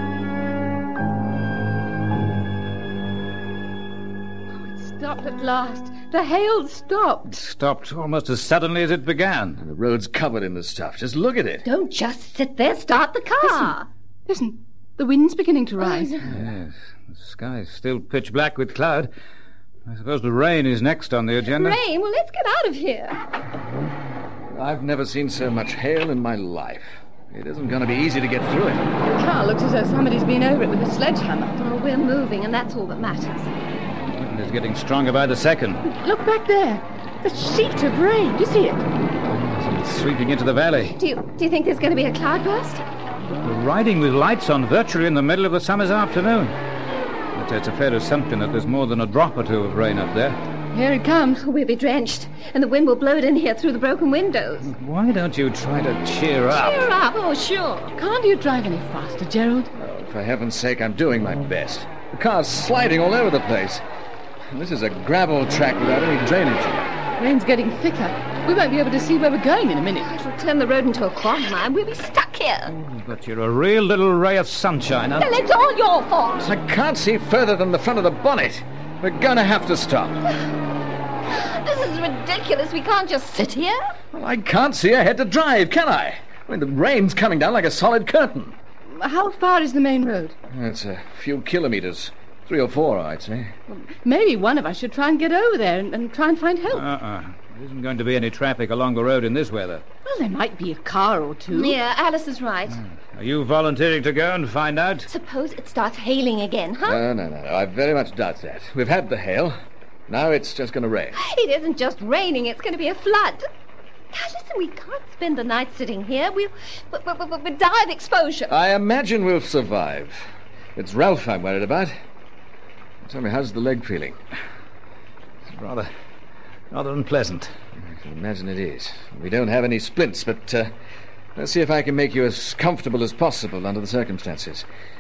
stopped at last. The hail stopped. Stopped almost as suddenly as it began. The road's covered in this stuff. Just look at it. Don't just sit there. Start the car. Oh, Listen, listen. the wind's beginning to rise. Yes, the sky's still pitch black with cloud. I suppose the rain is next on the agenda. Rain, well, let's get out of here. I've never seen so much hail in my life. It isn't going to be easy to get through it. The car looks as though somebody's been over it with a sledgehammer. Oh, we're moving, and that's all that matters. And it's getting stronger by the second. Look back there. A sheet of rain. Do you see it? It's sweeping into the valley. Do you, do you think there's going to be a cloudburst? We're riding with lights on virtually in the middle of the summer's afternoon. But it's a fair assumption that there's more than a drop or two of rain up there. Here it comes. Oh, We'll be drenched, and the wind will blow it in here through the broken windows. Why don't you try to cheer up? Cheer up. Oh, sure. Can't you drive any faster, Gerald? For heaven's sake, I'm doing my best. The car's sliding all over the place. This is a gravel track without any drainage. Rain's getting thicker. We won't be able to see where we're going in a minute. It'll turn the road into a quagmire, and we'll be stuck here. But you're a real little ray of sunshine, Well, aren't it's all your fault. I can't see further than the front of the bonnet. We're going to have to stop. This is ridiculous. We can't just sit here. Well, I can't see ahead to drive, can I? I mean, the rain's coming down like a solid curtain. How far is the main road? It's a few kilometers. Three or four, I'd say. Maybe one of us should try and get over there and, and try and find help. Uh-uh. There isn't going to be any traffic along the road in this weather. well, there might be a car or two. Yeah, Alice is right. Are you volunteering to go and find out? Suppose it starts hailing again, huh? Uh, No, no, no, no. I very much doubt that. We've had the hail. Now it's just going to rain. It isn't just raining, it's going to be a flood. Now, listen, we can't spend the night sitting here. We'll, we, we, we, we die of exposure. I imagine we'll survive. It's Ralph I'm worried about. Tell me, how's the leg feeling? It's rather, rather unpleasant. I can imagine it is. We don't have any splints, but uh, let's see if I can make you as comfortable as possible under the circumstances.